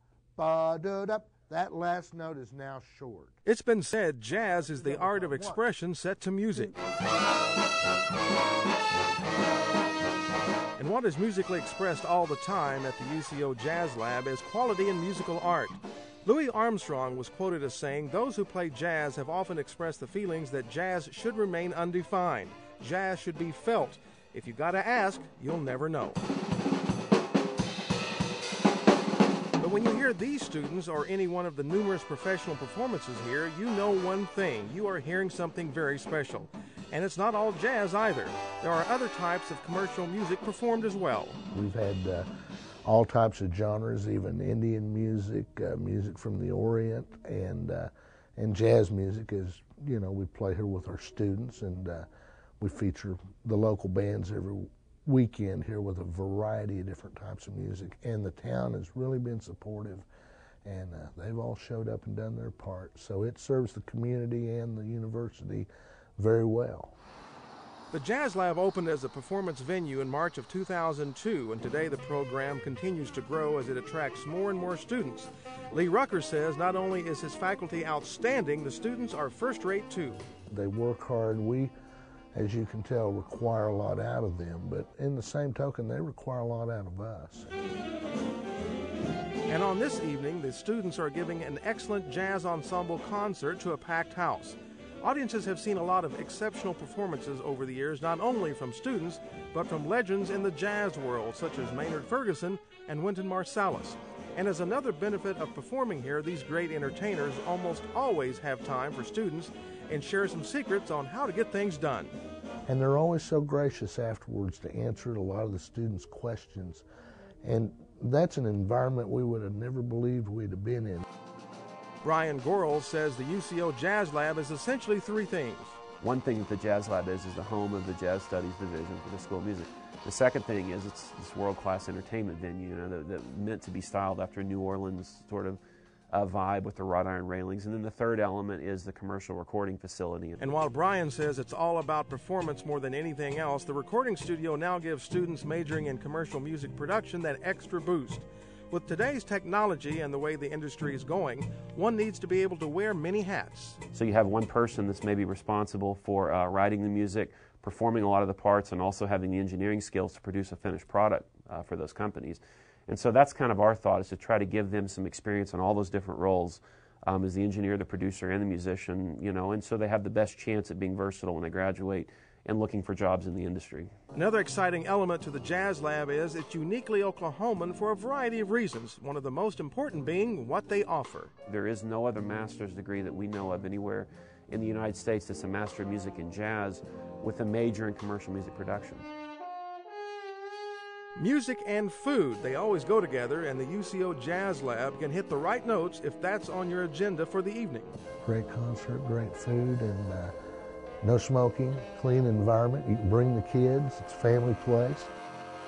ba-do-dup. That last note is now short. It's been said jazz is the art of expression set to music. And what is musically expressed all the time at the UCO Jazz Lab is quality in musical art. Louis Armstrong was quoted as saying, Those who play jazz have often expressed the feelings that jazz should remain undefined. Jazz should be felt. If you gotta ask, you'll never know. When you hear these students or any one of the numerous professional performances here, you know one thing. You are hearing something very special. And it's not all jazz either. There are other types of commercial music performed as well. We've had uh, all types of genres, even Indian music, uh, music from the Orient, and uh, and jazz music. Is you know we play here with our students, and uh, we feature the local bands every weekend here with a variety of different types of music. And the town has really been supportive, and uh, they've all showed up and done their part. So it serves the community and the university very well. The Jazz Lab opened as a performance venue in March of 2002, and today the program continues to grow as it attracts more and more students. Lee Rucker says not only is his faculty outstanding, the students are first rate too. They work hard. We, as you can tell, require a lot out of them, but in the same token, they require a lot out of us. And on this evening, the students are giving an excellent jazz ensemble concert to a packed house. Audiences have seen a lot of exceptional performances over the years, not only from students, but from legends in the jazz world, such as Maynard Ferguson and Wynton Marsalis. And as another benefit of performing here, these great entertainers almost always have time for students and share some secrets on how to get things done. And they're always so gracious afterwards to answer a lot of the students' questions. And that's an environment we would have never believed we'd have been in. Brian Gorrell says the UCO Jazz Lab is essentially three things. One thing that the Jazz Lab is is the home of the Jazz Studies Division for the School of Music. The second thing is it's this world-class entertainment venue, you know, that, that, meant to be styled after New Orleans sort of uh, vibe with the wrought iron railings. And then the third element is the commercial recording facility. And while Brian says it's all about performance more than anything else, the recording studio now gives students majoring in commercial music production that extra boost. With today's technology and the way the industry is going, one needs to be able to wear many hats. So you have one person that's maybe responsible for uh, writing the music, performing a lot of the parts, and also having the engineering skills to produce a finished product uh, for those companies. And so that's kind of our thought is to try to give them some experience on all those different roles um, as the engineer, the producer, and the musician, you know, and so they have the best chance at being versatile when they graduate and looking for jobs in the industry. Another exciting element to the Jazz Lab is it's uniquely Oklahoman for a variety of reasons, one of the most important being what they offer. There is no other master's degree that we know of anywhere in the United States that's a Master of Music in Jazz with a major in commercial music production. Music and food, they always go together, and the UCO Jazz Lab can hit the right notes if that's on your agenda for the evening. Great concert, great food, and uh, no smoking, clean environment. You can bring the kids. It's a family place.